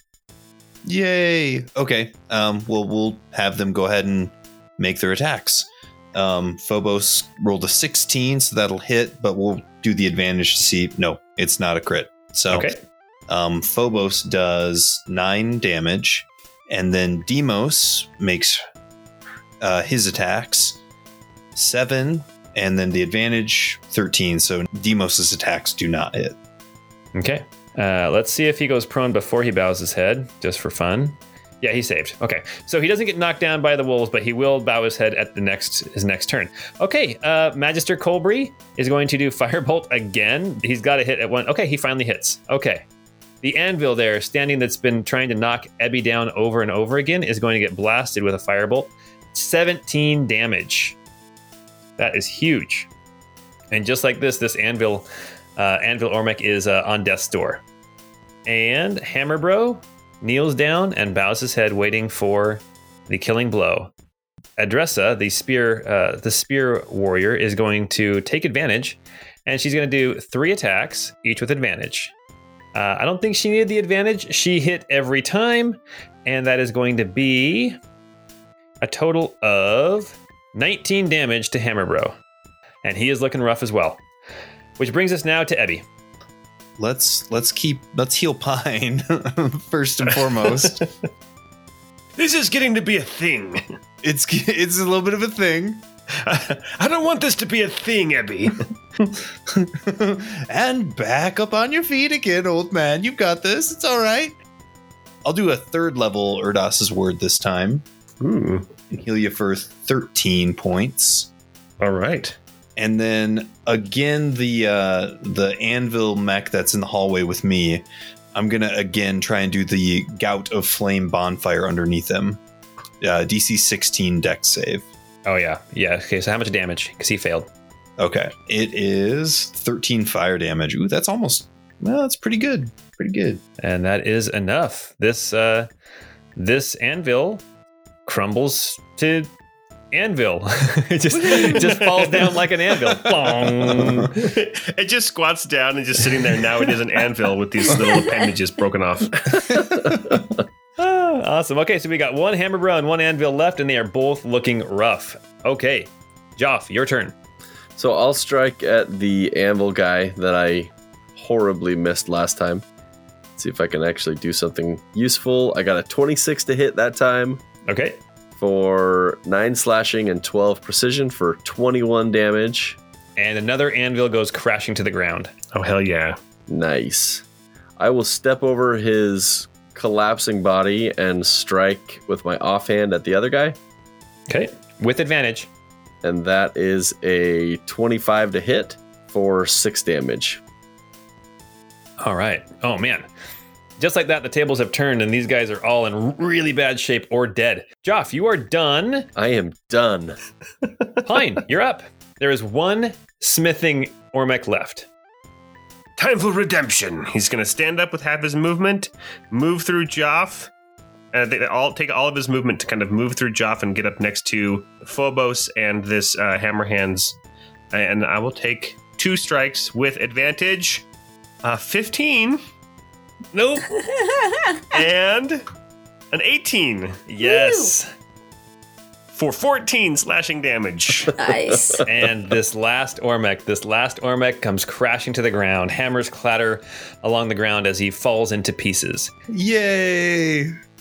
Yay! Okay. Um, well, we'll have them go ahead and make their attacks. Um, Phobos rolled a 16, so that'll hit, but we'll do the advantage to see. No, it's not a crit. So, Okay. um, Phobos does nine damage, and then Deimos makes uh, his attacks seven, and then the advantage 13. So, Deimos's attacks do not hit. Okay. Uh, let's see if he goes prone before he bows his head, just for fun. Yeah, he saved. Okay, so he doesn't get knocked down by the wolves, but he will bow his head at the next his next turn. Okay, uh, Magister Colbury is going to do Firebolt again. He's got to hit at one. Okay, he finally hits. Okay, the anvil there, standing that's been trying to knock Ebby down over and over again, is going to get blasted with a firebolt. 17 damage. That is huge. And just like this, this anvil, uh, anvil Ormec is uh, on death's door. And Hammerbro kneels down and bows his head, waiting for the killing blow. Adressa, the spear, uh, the spear warrior, is going to take advantage, and she's going to do three attacks, each with advantage. Uh, I don't think she needed the advantage. She hit every time, and that is going to be a total of 19 damage to Hammerbro, and he is looking rough as well. Which brings us now to Ebby. Let's let's keep let's heal Pine first and foremost. This is getting to be a thing. it's it's a little bit of a thing. I don't want this to be a thing, Ebby. and back up on your feet again, old man. You've got this. It's all right. I'll do a third level Erdos's word this time hmm. Ooh, and heal you for 13 points. all right. And then again, the uh, the anvil mech that's in the hallway with me. I'm gonna again try and do the gout of flame bonfire underneath him. Uh, DC 16 dex save. Oh yeah, yeah. Okay, so how much damage? Because he failed. Okay, it is 13 fire damage. Ooh, that's almost well, that's pretty good. Pretty good. and that is enough. This uh, this anvil crumbles to anvil. it just it just falls down like an anvil. It just squats down and just sitting there. Now it is an anvil with these little appendages broken off. Ah, awesome. Okay, so we got one hammer bro and one anvil left, and they are both looking rough. Okay, Joff, your turn. So I'll strike at the anvil guy that I horribly missed last time. See if I can actually do something useful. I got a 26 to hit that time Okay, for 9 slashing and 12 precision for 21 damage. and another anvil goes crashing to the ground. Oh hell yeah! Nice. I will step over his collapsing body and strike with my offhand at the other guy. Okay, with advantage. And that is a 25 to hit for 6 damage. All right. Oh man. Just like that, the tables have turned, and these guys are all in really bad shape or dead. Joff, you are done. I am done. Pine, you're up. There is one smithing Ormec left. Time for redemption. He's gonna stand up with half his movement, move through Joff, and they all take all of his movement to kind of move through Joff and get up next to Phobos and this uh, Hammer Hands. And I will take two strikes with advantage. Uh, 15 Nope. and an 18 yes. for 14 slashing damage. Nice. and this last Ormec, this last Ormec comes crashing to the ground. Hammers clatter along the ground as he falls into pieces. Yay!